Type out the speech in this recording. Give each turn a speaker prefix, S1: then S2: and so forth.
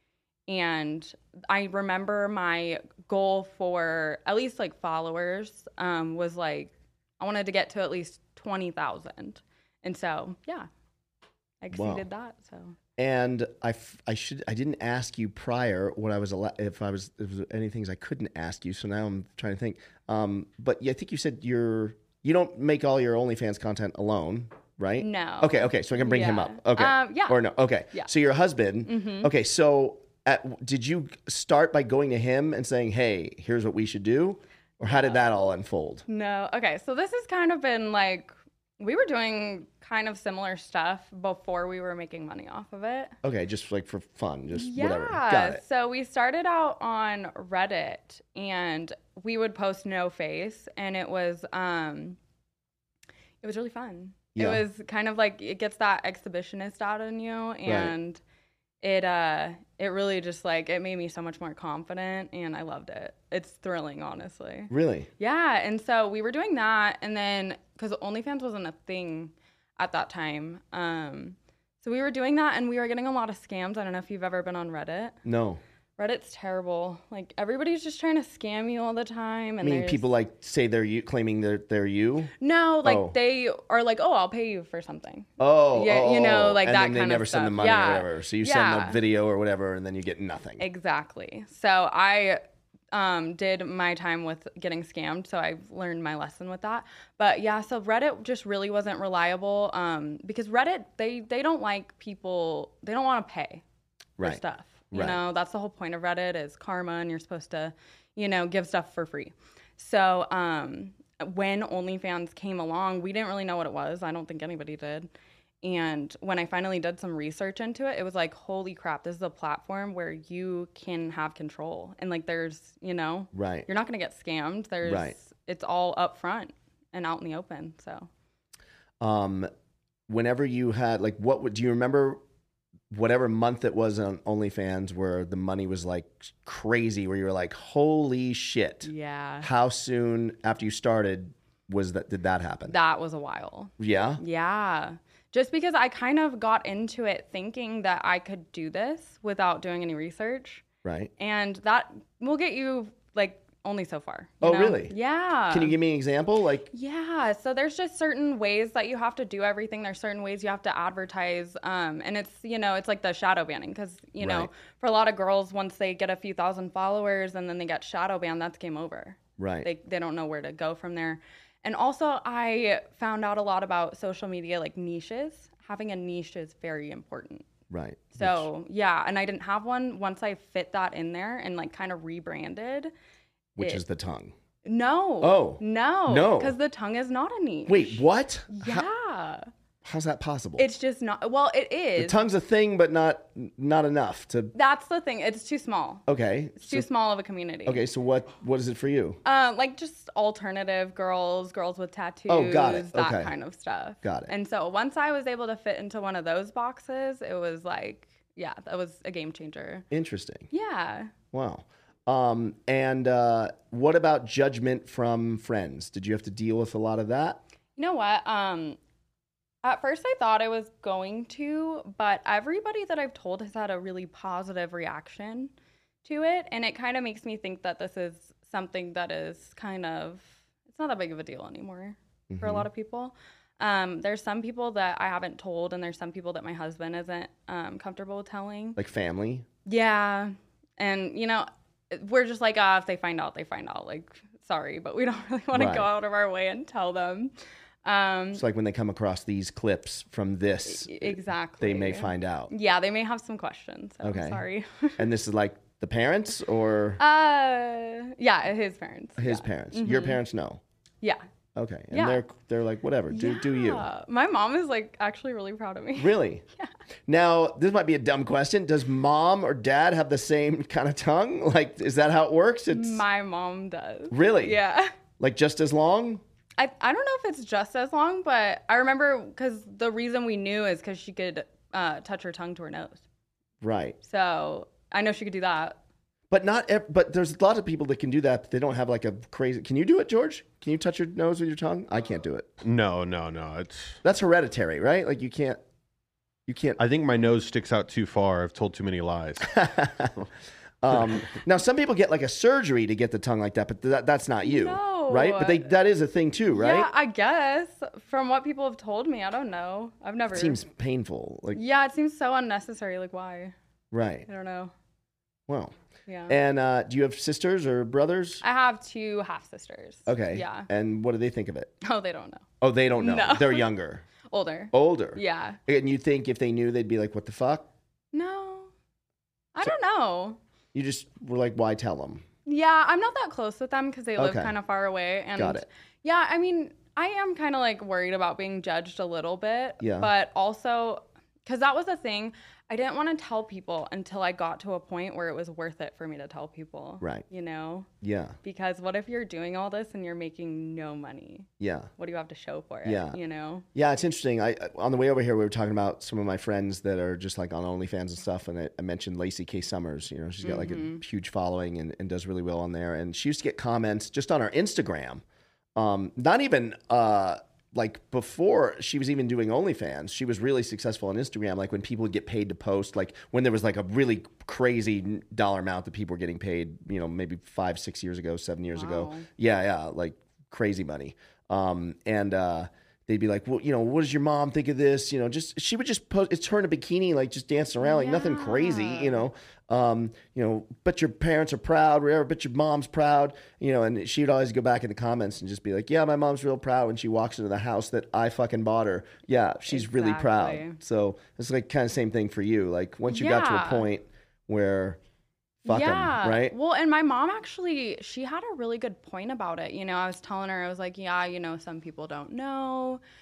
S1: And I remember my goal for at least like followers um, was like I wanted to get to at least 20,000. And so, yeah. I
S2: Wow.
S1: exceeded that, so.
S2: And I, f- I should I didn't ask you prior what I was al- if I was if there was any things I couldn't ask you. So now I'm trying to think. Um, but yeah, I think you said you're you don't make all your OnlyFans content alone, right?
S1: No.
S2: Okay. Okay. So I can bring him
S1: Yeah.
S2: up. Okay.
S1: Um, yeah.
S2: Or no. Okay.
S1: Yeah.
S2: So your husband.
S1: Mhm.
S2: Okay. So at, did you start by going to him and saying, "Hey, here's what we should do," or how did that all unfold?
S1: No. Okay. So this has kind of been like we were doing kind of similar stuff before we were making money off of it.
S2: Okay. Just like for fun, just
S1: yeah.
S2: whatever. Got it.
S1: So we started out on Reddit and we would post no face and it was um it was really fun.
S2: Yeah.
S1: It was kind of like it gets that exhibitionist out in you and it uh it really just like it made me so much more confident and I loved it. It's thrilling honestly.
S2: Really.
S1: Yeah, and so we were doing that, and then because OnlyFans wasn't a thing at that time, um, so we were doing that, and we were getting a lot of scams. I don't know if you've ever been on Reddit.
S2: No.
S1: Reddit's terrible. Like everybody's just trying to scam you all the time.
S2: I
S1: And
S2: mean,
S1: there's-
S2: people like say they're you, claiming they're they're you.
S1: No, like
S2: Oh.
S1: they are like, oh, I'll pay you for something.
S2: Oh,
S1: Yeah,
S2: oh,
S1: you know,
S2: oh.
S1: like
S2: and
S1: that
S2: then they
S1: kind of
S2: never send the
S1: stuff.
S2: money
S1: Yeah.
S2: or whatever. So you send
S1: Yeah.
S2: a video or whatever, and then you get nothing.
S1: Exactly. So I um, did my time with getting scammed. So I learned my lesson with that. But yeah, so Reddit just really wasn't reliable um, because Reddit they they don't like people. They don't want to pay for
S2: right.
S1: stuff. You
S2: Right.
S1: know, that's the whole point of Reddit is karma, and you're supposed to, you know, give stuff for free. So um, when OnlyFans came along, we didn't really know what it was. I don't think anybody did. And when I finally did some research into it, it was like, holy crap, this is a platform where you can have control. And like, there's, you know,
S2: Right.
S1: you're not going to get scammed. There's,
S2: Right.
S1: it's all up front and out in the open. So
S2: um whenever you had like what would do you remember whatever month it was on OnlyFans where the money was like crazy where you were like holy shit
S1: yeah,
S2: how soon after you started was that did that happen
S1: that was a while.
S2: yeah
S1: Yeah. Just because I kind of got into it thinking that I could do this without doing any research.
S2: right
S1: And that will get you like only so far. you
S2: Oh, really?
S1: Yeah.
S2: can you give me an example like
S1: Um, Yeah, so there's just certain ways that you have to do everything. There's certain ways you have to advertise, um, and it's you know it's like the shadow banning because you
S2: Right.
S1: know for a lot of girls once they get a few thousand followers and then they get shadow banned, that's game over
S2: right
S1: they, they don't know where to go from there. And also, I found out a lot about social media, like niches. Having a niche is very important.
S2: right
S1: So, yeah, and I didn't have one. Once I fit that in there and like kind of rebranded,
S2: which
S1: it-
S2: is the tongue
S1: no.
S2: Oh.
S1: no.
S2: No.
S1: Because the tongue is not a niche.
S2: wait what
S1: Yeah.
S2: How- how's that possible
S1: it's just not. Well, it is.
S2: the tongue's a thing but not not enough to
S1: That's the thing. It's too small.
S2: okay
S1: It's too small of a community.
S2: okay so what what is it for you
S1: Uh, like just alternative girls, girls with tattoos,
S2: Oh, got it.
S1: that
S2: Okay.
S1: kind of stuff.
S2: Got it.
S1: And so once I was able to fit into one of those boxes, it was like, yeah, that was a game changer.
S2: interesting
S1: Yeah.
S2: Wow. Um, and uh, what about judgment from friends? Did you have to deal with a lot of that?
S1: You know what? Um, at first I thought I was going to, but everybody that I've told has had a really positive reaction to it, and it kind of makes me think that this is something that is kind of it's not that big of a deal anymore for a lot of people. Um, there's some people that I haven't told, and there's some people that my husband isn't um, comfortable with telling.
S2: Like family?
S1: Yeah, and you know, we're just like, ah, if they find out, they find out. Like, sorry, but we don't really want
S2: Right.
S1: to go out of our way and tell them. Um,
S2: It's like when they come across these clips from this,
S1: E, exactly.
S2: they may find out.
S1: Yeah, they may have some questions. So
S2: Okay.
S1: Sorry.
S2: And this is like the parents or
S1: uh, yeah, his parents.
S2: his parents? Your parents know.
S1: Yeah.
S2: Okay. And
S1: Mm-hmm. Yeah.
S2: they're they're like, whatever, do, do you.
S1: Yeah. My mom is like actually really proud of me.
S2: Really? Now, this might be a dumb question. Does mom or dad have the same kind of tongue? Like, is that how it works? It's
S1: My mom does.
S2: really?
S1: Yeah.
S2: Like just as long?
S1: I, I don't know if it's just as long, but I remember because the reason we knew is because she could uh, touch her tongue to her nose.
S2: Right.
S1: So I know she could do that.
S2: But not, ev- but there's a lot of people that can do that. But they don't have like a crazy. Can you do it, George? Can you touch your nose with your tongue? I can't do it.
S3: No, no, no. It's.
S2: That's hereditary, right? Like you can't, you can't.
S3: I think my nose sticks out too far. I've told too many lies.
S2: Um, now some people get like a surgery to get the tongue like that, but that, that's not you,
S1: No.
S2: right? But they, that is a thing too, right?
S1: Yeah, I guess from what people have told me, I don't know. I've never.
S2: It seems painful, like
S1: Yeah, it seems so unnecessary. Like why?
S2: right?
S1: I don't know.
S2: Wow.
S1: Yeah.
S2: And uh, do you have sisters or brothers?
S1: I have two half sisters.
S2: Okay.
S1: Yeah.
S2: And what do they think of it?
S1: Oh, they don't know.
S2: Oh, they don't know.
S1: No.
S2: They're younger,
S1: Older.
S2: older.
S1: Yeah.
S2: And you think if they knew, they'd be like, "What the fuck?"
S1: No. I don't know.
S2: You just were like, "Why tell them?"
S1: Yeah, I'm not that close with them because they live
S2: Okay.
S1: kind of far away. And
S2: Got it.
S1: yeah, I mean, I am kind of like worried about being judged a little bit.
S2: Yeah.
S1: But also, because that was the thing, I didn't want to tell people until I got to a point where it was worth it for me to tell people.
S2: Right.
S1: You know,
S2: Yeah.
S1: because what if you're doing all this and you're making no money?
S2: Yeah.
S1: What do you have to show for it?
S2: Yeah.
S1: You know.
S2: Yeah, it's interesting. I I- on the way over here, we were talking about some of my friends that are just like on OnlyFans and stuff, and I, I mentioned Lacey K. Summers. You know, she's got like a huge following and, and does really well on there. And she used to get comments just on her Instagram, um, not even uh, like before she was even doing OnlyFans, she was really successful on Instagram. Like when people would get paid to post, like when there was like a really crazy dollar amount that people were getting paid, you know, maybe five, six years ago, seven years ago. Yeah, yeah, like crazy money. Um, and uh, they'd be like, well, you know, what does your mom think of this? You know, just she would just post. It's her in a bikini, like just dancing around, like nothing crazy, you know. Um, you know, but your parents are proud, whatever. But your mom's proud, you know. And she would always go back in the comments and just be like, yeah, my mom's real proud when she walks into the house that I fucking bought her. Yeah, she's really proud.
S1: Exactly.
S2: So it's like kind of same thing for you. Like once you got to a
S1: Yeah.
S2: point where. Fuck 'em, right?
S1: Well, and my mom actually, she had a really good point about it. You know, I was telling her, I was like, yeah, you know, some people don't know.